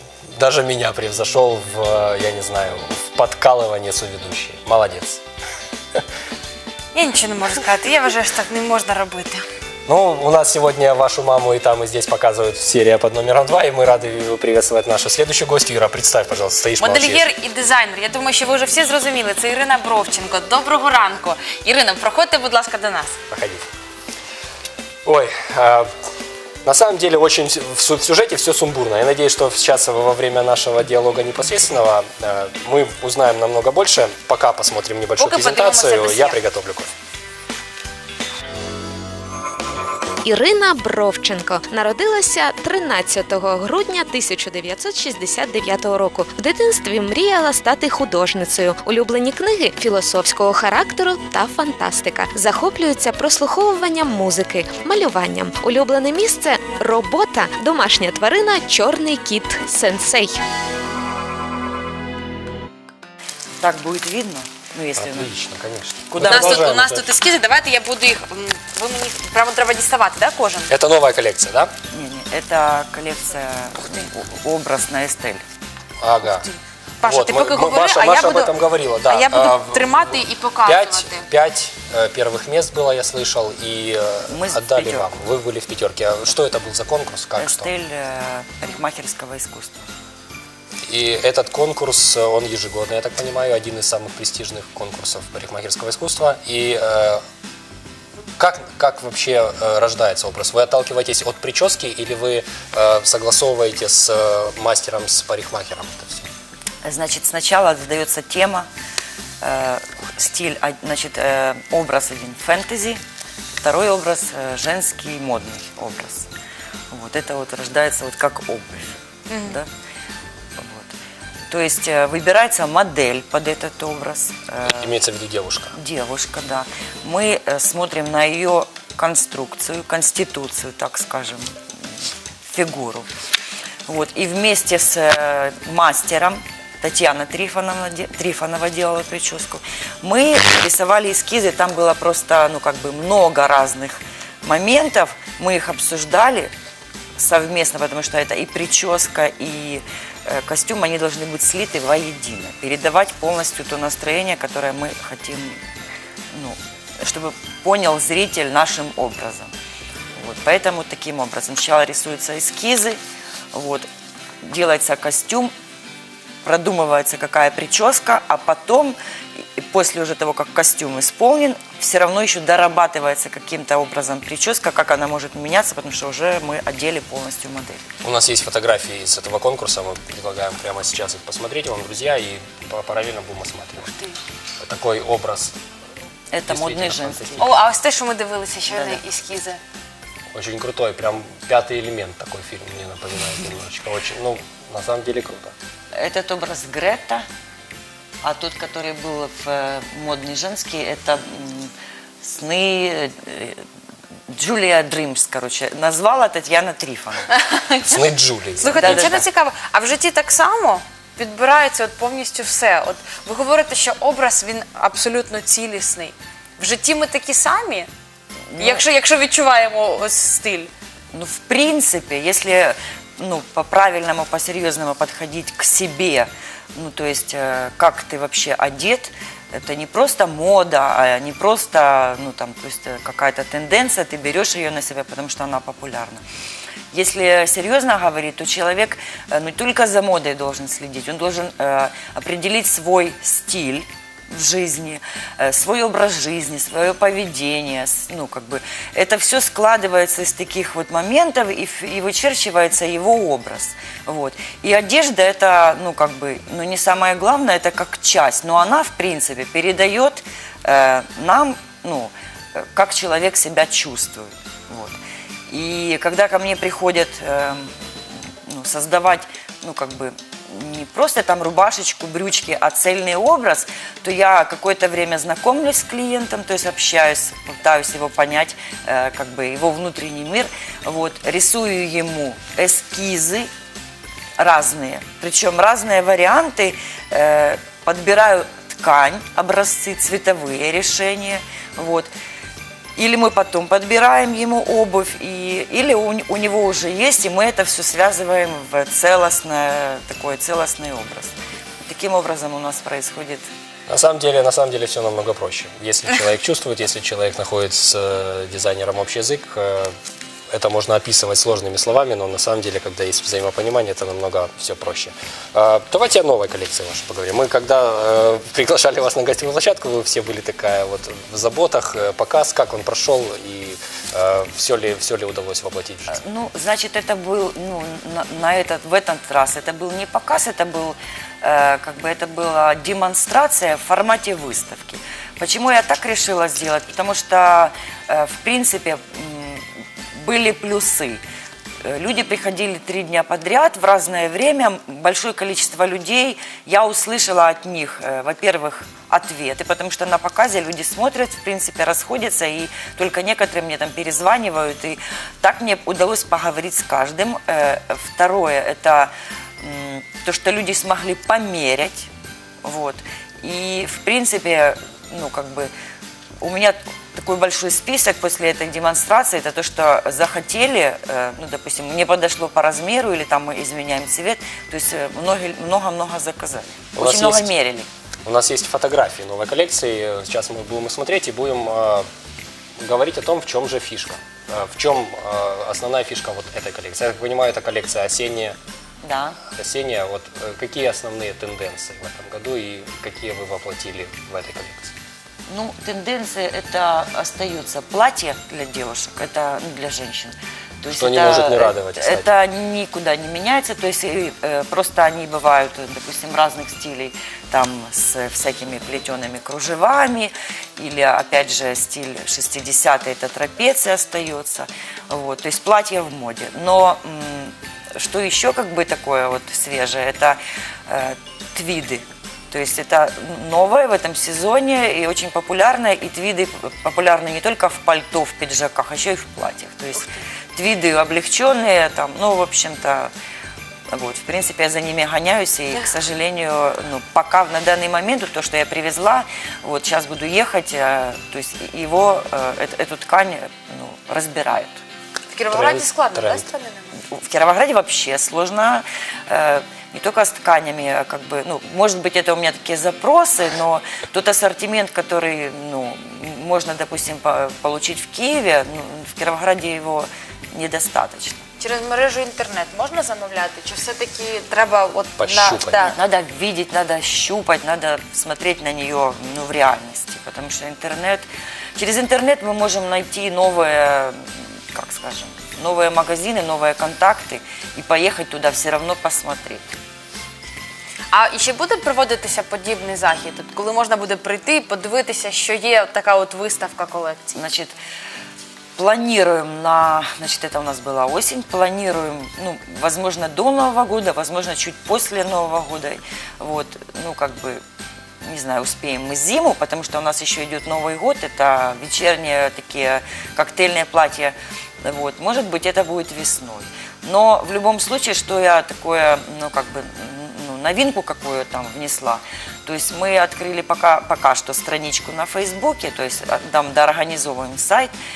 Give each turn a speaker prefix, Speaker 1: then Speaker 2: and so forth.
Speaker 1: даже меня превзошел в, я не знаю, в подкалывании соведущий. Молодец.
Speaker 2: Я ничего не могу сказать. Я вважаю, що так не можно работать.
Speaker 1: Ну, у нас сегодня вашу маму и там, и здесь показывают серия под номером 2, и мы рады приветствовать нашу следующую гостью. Ира, представь, пожалуйста, стоишь,
Speaker 2: Модельєр и дизайнер. Я думаю, что вы уже все зрозуміли. Это Ирина Бровченко. Доброго ранку. Ирина. проходьте, будь ласка, до нас.
Speaker 1: Проходите. Ой, а, на самом деле очень в сюжете все сумбурно. Я надеюсь, что сейчас во время нашего диалога непосредственного э, мы узнаем намного больше. Пока посмотрим небольшую
Speaker 2: Пока
Speaker 1: презентацию. Я приготовлю кофе.
Speaker 3: Ірина Бровченко народилася 13 грудня 1969 року. В дитинстві мріяла стати художницею. Улюблені книги філософського характеру та фантастика. Захоплюється прослуховуванням музики, малюванням. Улюблене місце робота, домашня тварина, чорний кіт сенсей.
Speaker 4: Так будет видно, Ну, если
Speaker 1: Отлично, конечно.
Speaker 4: Куда?
Speaker 2: У нас, тут, у нас тут эскизы, давайте я буду их м, Ви мені прямо треба да, кожан.
Speaker 1: Это новая коллекция, да?
Speaker 4: Не, не, это коллекция о- образ на Эстель.
Speaker 1: Ага.
Speaker 2: Паша,
Speaker 1: Вот,
Speaker 2: ти
Speaker 1: ми-
Speaker 2: поки
Speaker 1: ми-
Speaker 2: говори,
Speaker 1: Маша-
Speaker 2: а
Speaker 1: Маша
Speaker 2: я
Speaker 1: об этом говорила, да.
Speaker 2: а я буду
Speaker 1: А, в-
Speaker 2: тримати
Speaker 1: Пять, пять э, первых мест было, я слышал, и э,
Speaker 4: Мы
Speaker 1: отдали вам. Вы были в пятерке. А что это был за конкурс? Как что?
Speaker 4: Эстель э, парикмахерского искусства.
Speaker 1: И этот конкурс, э, он ежегодный, я так понимаю, один из самых престижных конкурсов парикмахерского искусства. И э, как, как вообще э, рождается образ? Вы отталкиваетесь от прически или вы э, согласовываете с э, мастером, с парикмахером это все?
Speaker 4: Значит, сначала задается тема, э, стиль, а, значит, э, образ один фэнтези, второй образ э, женский модный образ. Вот это вот рождается вот как обувь, да? То есть э, выбирается модель под этот образ. э,
Speaker 1: Имеется в виду девушка.
Speaker 4: девушка, да. Мы э, смотрим на ее конструкцию, конституцию, так скажем, фигуру. Вот. И вместе с мастером, Татьяна Трифонова, Трифонова делала прическу, мы рисовали эскизы, там было просто, ну, как бы много разных моментов, мы их обсуждали совместно, потому что это и прическа, и костюм, они должны быть слиты воедино, передавать полностью то настроение, которое мы хотим, ну, чтобы понял зритель нашим образом. Вот, поэтому таким образом сначала рисуются эскизы, вот, делается костюм, продумывается какая прическа, а потом, после уже того, как костюм исполнен, все равно еще дорабатывается каким-то образом прическа, как она может меняться, потому что уже мы одели полностью модель.
Speaker 1: У нас есть фотографии с этого конкурса, мы предлагаем прямо сейчас их посмотреть вам, друзья, и па- параллельно будем осматривать. Такой образ
Speaker 4: Это модный женский.
Speaker 2: О, а ось те, що ми дивилися, ще
Speaker 4: Да-да.
Speaker 2: ескізи.
Speaker 1: очень крутой, прям пятый элемент такой фильм мне напоминает немножечко. Очень, ну, на самом деле круто.
Speaker 4: Этот образ Грета, А тот, который был в э, модный женский, это сны э, Джулія Дрімс, коротше, назвала Тетяна Тріфан.
Speaker 1: Сни Джулії.
Speaker 2: Слухайте, це не цікаво. А в житті так само відбирається от повністю все. От ви говорите, що образ він абсолютно цілісний. В житті ми такі самі, ну, якщо якщо відчуваємо ось стиль.
Speaker 4: Ну, в принципі, якщо ну, по правильному, по серйозному підходити к себе, ну, то есть, э, как ты вообще одет, это не просто мода, а не просто, ну, там, то есть, какая-то тенденция, ты берешь ее на себя, потому что она популярна. Если серьезно говорить, то человек э, не только за модой должен следить, он должен э, определить свой стиль, в жизни, э, свой образ жизни, свое поведение, ну, как бы, это все складывается из таких вот моментов и, и вычерчивается его образ, вот. И одежда это, ну, как бы, ну, не самое главное, это как часть, но она, в принципе, передает э, нам, ну, э, как человек себя чувствует, вот. И когда ко мне приходят эм, ну, создавать, ну, как бы, не просто там рубашечку, брючки, а цельный образ, то я какое-то время знакомлюсь с клиентом, то есть общаюсь, пытаюсь его понять, э, как бы его внутренний мир, вот, рисую ему эскизы разные, причем разные варианты, э, подбираю ткань, образцы, цветовые решения, вот, или мы потом подбираем ему обувь, и, или у, у него уже есть, и мы это все связываем в целостное, такой целостный образ. Таким образом у нас происходит
Speaker 1: На самом деле, на самом деле все намного проще. Если человек чувствует, если человек находит с э, дизайнером общий язык, э, это можно описывать сложными словами, но на самом деле, когда есть взаимопонимание, это намного все проще. А, Давайте о новой коллекции вашей поговорим. Мы когда э, приглашали вас на гостевую площадку, вы все были такая вот в заботах, э, показ, как он прошел и все ли, все ли удалось воплотить в жизнь.
Speaker 4: Ну, значит, это был, ну, на, на этот, в этот раз это был не показ, это был, э, как бы, это была демонстрация в формате выставки. Почему я так решила сделать? Потому что, э, в принципе, были плюсы. Э, Люди приходили три дня подряд в разное время, большое количество людей. Я услышала от них, э, во-первых, ответы, потому что на показе люди смотрят, в принципе, расходятся, и только некоторые мне там перезванивают, и так мне удалось поговорить с каждым. Э, Второе, это то, что люди смогли померять, вот, и, в принципе, ну, как бы, у меня такой большой список после этой демонстрации, это то, что захотели, э, ну, допустим, мне подошло по размеру, или там мы изменяем цвет, то есть э, много- много-много заказали.
Speaker 1: У
Speaker 4: Очень много
Speaker 1: есть-
Speaker 4: мерили.
Speaker 1: У нас есть фотографии новой коллекции. Сейчас мы будем их смотреть и будем э, говорить о том, в чем же фишка. Э, в чем э, основная фишка вот этой коллекции. Я так понимаю, это коллекция осенняя.
Speaker 4: Да.
Speaker 1: Осенняя. Вот э, какие основные тенденции в этом году и какие вы воплотили в этой коллекции?
Speaker 4: Ну, тенденция это остается платье для девушек, это ну, для женщин. То есть
Speaker 1: Что не
Speaker 4: это-
Speaker 1: может не радовать, кстати.
Speaker 4: Это никуда не меняется, то есть и, э, просто они бывают, э, допустим, разных стилей, там с всякими плетеными кружевами, или опять же стиль 60-й, это трапеция остается, вот, то есть платье в моде. Но что еще как бы такое вот свежее, это э, твиды. То есть это новое в этом сезоне и очень популярное. И твиды популярны не только в пальто, в пиджаках, а еще и в платьях. То есть твиды облегченные, там, ну, в общем-то, вот, в принципе, я за ними гоняюсь, и, к сожалению, ну, пока на данный момент вот то, что я привезла, вот сейчас буду ехать, э, то есть его, э, эт- эту ткань, ну, разбирают.
Speaker 2: В Кіровограді
Speaker 1: Тренд-
Speaker 2: складно,
Speaker 1: тренд.
Speaker 2: да, тканинами?
Speaker 4: В Кировограде вообще сложно, э, не только с тканями, а как бы, ну, может быть, это у меня такие запросы, но тот ассортимент, который, ну, можно, допустим, по- получить в Киеве, ну, в Кировограде его недостаточно.
Speaker 2: Через мережу інтернет можна замовляти? Чи все-таки треба от
Speaker 1: Пощупати.
Speaker 2: на да.
Speaker 4: Надо видеть, надо щупать, надо смотреть на нее ну, в реальности, потому что интернет, через интернет мы можем найти новые, как скажем, новые магазины, новые контакты и поехать туда все равно посмотреть.
Speaker 2: А і ще буде проводитися подібний захід, От коли можна буде прийти і подивитися, що є така от виставка колекцій?
Speaker 4: Значит, планируем на, значит, это у нас была осень, планируем, ну, возможно, до Нового года, возможно, чуть после Нового года, вот, ну, как бы не знаю, успеем мы зиму, потому что у нас еще идет Новый год, это вечерние такие коктейльные платья, вот, может быть, это будет весной. Но в любом случае, что я такое, ну, как бы, ну, новинку какую там внесла. То есть мы открыли пока, пока что страничку на Фейсбуке, то есть а, там доорганизовываем сайт.